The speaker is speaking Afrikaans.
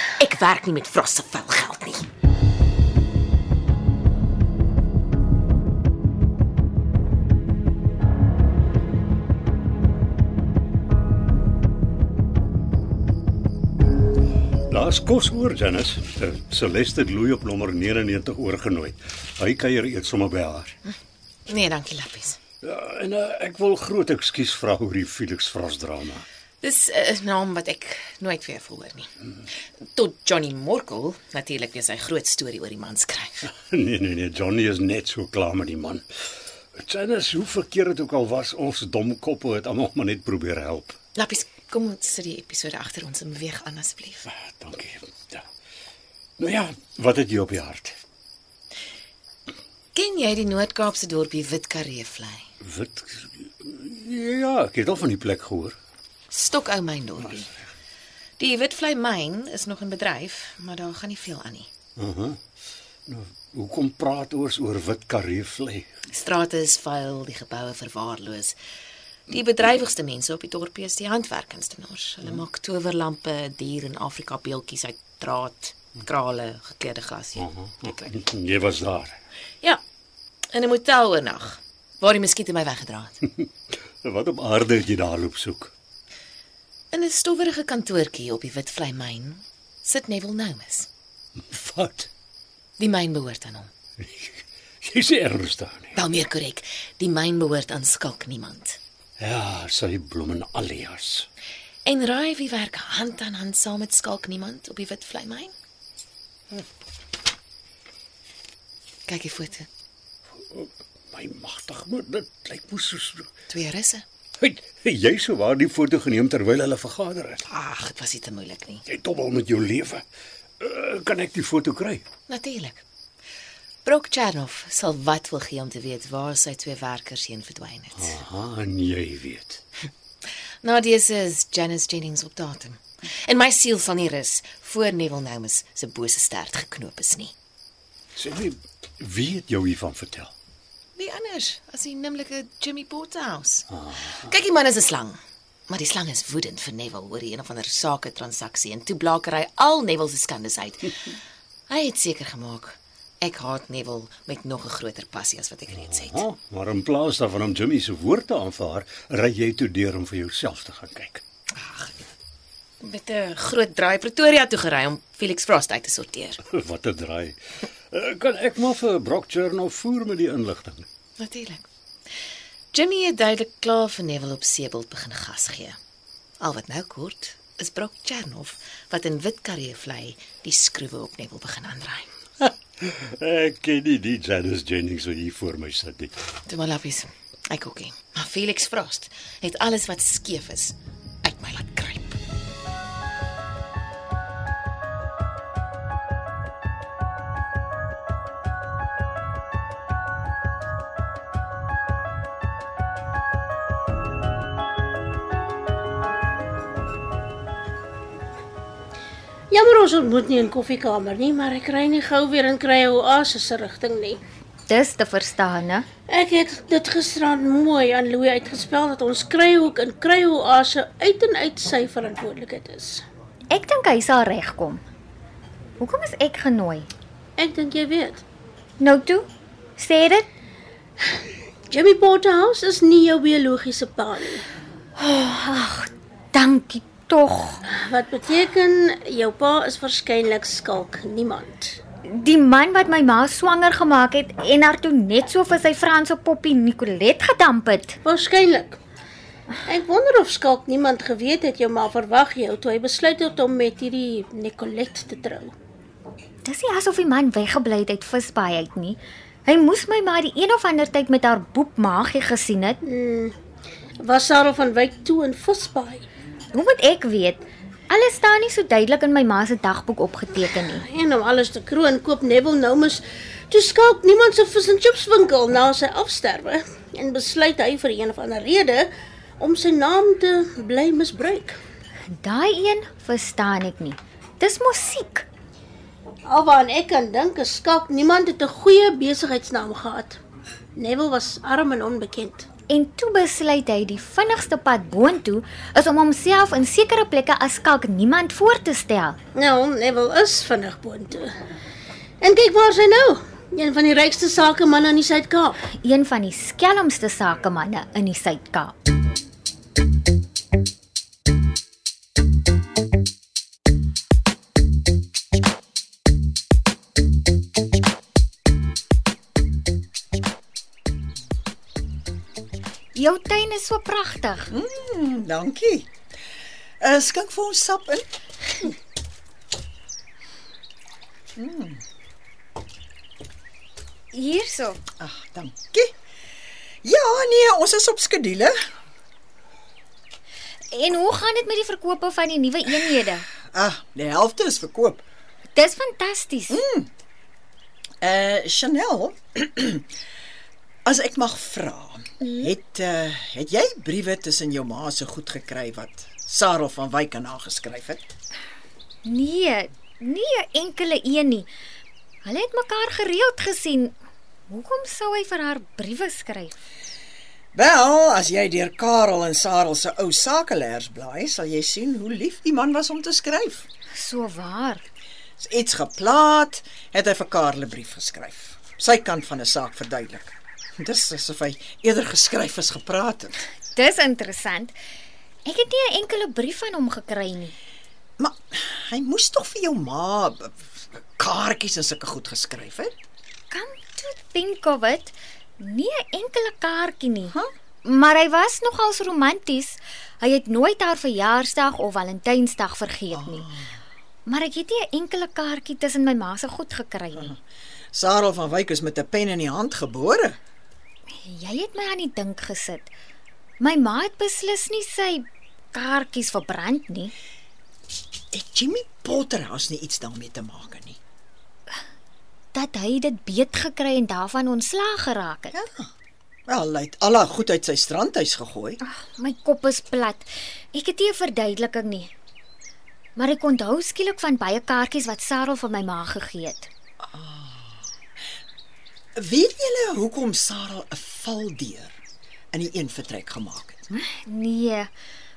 Ek werk nie met Frost se vuil geld nie. Daar's kos oor, Janice. Uh, Celeste het Louis op nommer 99 oorgenooi. Hy kuier eet sommer by haar. Nee, dankie Lappies. Ja, en uh, ek wil groot ekskuus vra oor die Felix Frost drama. Dis 'n naam wat ek nooit weer verhoor nie. Tot Johnny Morkel natuurlik weer sy groot storie oor die man skryf. Nee, nee, nee, Johnny is net so klaar met die man. Janice, hoe verkeerd dit ook al was, ons dom koppe het almal maar net probeer help. Lappies, kom ons sit die episode agter ons en beweeg aan asseblief. Ah, Dankie. Ja. Nou ja, wat het jy op die hart? Ken jy die Noord-Kaapse dorpie Witkareevlei? Wit Ja, ek het al van die plek gehoor. Stokou myn dorpie. Die Witvlei myn is nog in bedryf, maar daar gaan nie veel aan nie. Nou, hoekom praat oors oor wit kareevlei? Die strate is vuil, die geboue verwaarloos. Die bedrywigste mense op die dorpie is die handwerkkunstenaars. Hulle maak towerlampe, dier en Afrika beeltjies uit draad, krale, gekleurde glas. Ja. Jy was daar. ja. In 'n motel oornag waar die muskiete my weggedra het. Wat op aarde het jy daar loop soek? In 'n stowwerige kantoortjie op die Witvlei myn sit Neville Noumus. Wat? Die myn behoort aan hom. Jy sê ernstig nie. Wel meer korrek, die myn behoort aan Skalk niemand. Ja, sy bloemen alias. En raai wie werk hand aan hand saam met Skalk niemand op die Witvlei myn? Kyk die foto. My magtig, maar dit lyk mos soos Twee russe. Hey, jy sou waar die foto geneem terwyl hulle vergader het. Ag, dit was nie te moeilik nie. Jy dobbel met jou lewe. Uh, kan ek die foto kry? Natuurlik. Brok Chernoff sal wat wil gee om te weet waar sy twee werkers heen verdwyn het. Aha, en jy weet. Na dese is Janice Jennings op datum. En my siel sal nie rus voor Neville Noumus se bose stert geknoop is nie. Sê my, wie het jou hiervan vertel? Wie anders as die nimmerlike Jimmy Porterhouse? Kyk, die man is 'n slang. Maar die slang is woedend vir Neville oor die een of ander sake transaksie en toe blaker hy al Neville se skandes uit. hy het seker gemaak ek haat Neville met nog 'n groter passie as wat ek reeds het. Ah, maar in plaas daarvan om Jimmy se woord te aanvaar, ry jy toe deur om vir jouself te gaan kyk. Met 'n groot draai Pretoria toe gery om Felix Frost uit te sorteer. Wat 'n draai. Uh, kan ek maar vir Brock Journal voer met die inligting? Natuurlik. Jimmy het duidelik klaar vir Neville op Seebald begin gas gee. Al wat nou kort is Brock Chernoff wat in wit karreevlei die skroewe op Neville begin aandraai. Ek ken nie die Janice Jennings wat hier voor my sit nie. Toe maar lappies. Ek ook nie. Maar Felix Frost het alles wat skeef is ons ontmoet nie in koffiekamer nie, maar ek ry nie gou weer in kry 'n oasis se rigting nie. Dis te verstaan, né? Ek het dit gisterand mooi aan Louis uitgespel dat ons kryhoek en kryoase uit en uit sy verantwoordelikheid is. Ek dink hy sal regkom. Hoekom is ek genooi? Ek dink jy weet. Nou toe. Sê dit. Jimmy Porterhouse is nie jou biologiese pa nie. Dankie tog. Wat beteken jou pa is waarskynlik skalk niemand. Die man wat my ma swanger gemaak het en haar toe net so vir sy Franse poppie Nicolet gedamp het. Waarskynlik. Ek wonder of skalk niemand geweet het jou ma verwag jou toe hy besluit het om met hierdie Nicolet te trou. Dis nie asof die man weggebly het uit visbaai uit nie. Hy moes my maar die een of ander tyd met haar boep maagie gesien het. Was Sarah van Wyk toe in Visbaai? Hoe moet ek weet? Alles staan nie so duidelik in my ma se dagboek opgeteken nie. En om alles te kroon koop Neville Noumus toe skalk niemand se vis en chips winkel na sy afsterwe en besluit hy vir een of ander rede om sy naam te bly misbruik. Daai een verstaan ek nie. Dis musiek. Alwaar ek kan dink skalk niemand het 'n goeie besigheidsnaam gehad. Neville was arm en onbekend. En toe besluit hy die vinnigste pad boontoe is om homself in sekere plekke as skalk niemand voor te stel. Nou, Neville is vinnig boontoe. En kyk waar sy nou. Een van die rykste sakemanne in die Suid-Kaap. Een van die skelmste sakemanne in die Suid-Kaap. Jou tuin is so pragtig. Mm, dankie. Uh, skink vir ons sap in. Hierso. Ag, dankie. Ja, nee, ons is op skedule. En hoe gaan dit met die verkope van die nuwe eenhede? Ah, die helfte is verkoop. Dis fantasties. Uh Chanel. As ek mag vra, het uh het jy briewe tussen jou ma se goed gekry wat Sarah van Wyk aan haar geskryf het? Nee, nie 'n enkele een nie. Hulle het mekaar gereeld gesien. Hoekom sou hy vir haar briewe skryf? Wel, as jy deur Karel en Sarah se ou sakelêers blaai, sal jy sien hoe lief die man was om te skryf. So waar. As iets geplaat, het hy vir Karel 'n brief geskryf. Sy kant van 'n saak verduidelik. Dis asof hy eerder geskryf as gepraat het. Dis interessant. Ek het nie 'n enkele brief van hom gekry nie. Maar hy moes tog vir jou ma kaartjies en sulke goed geskryf het. Come to think of it, nie 'n enkele kaartjie nie. Huh? Maar hy was nogals romanties. Hy het nooit haar verjaarsdag of Valentynsdag vergeet nie. Maar ek het nie 'n enkele kaartjie tussen my ma se goed gekry nie. Sarel van Wyk is met 'n pen in die hand gebore. Jy het my aan die dink gesit. My ma het beslis nie sy kaartjies verbrand nie. Het Jimmy Potterhouse nie iets daarmee te maak nie? Dat hy dit beet gekry en daarvan ontslaag geraak het. Ja. Wel, hy het al haar goed uit sy strandhuis gegooi. Ag, my kop is plat. Ek het nie 'n verduideliking nie. Maar ek onthou skielik van baie kaartjies wat Sarah vir my ma gegee het. Weet julle hoekom Sarel 'n valdeur in die een vertrek gemaak het? Nee.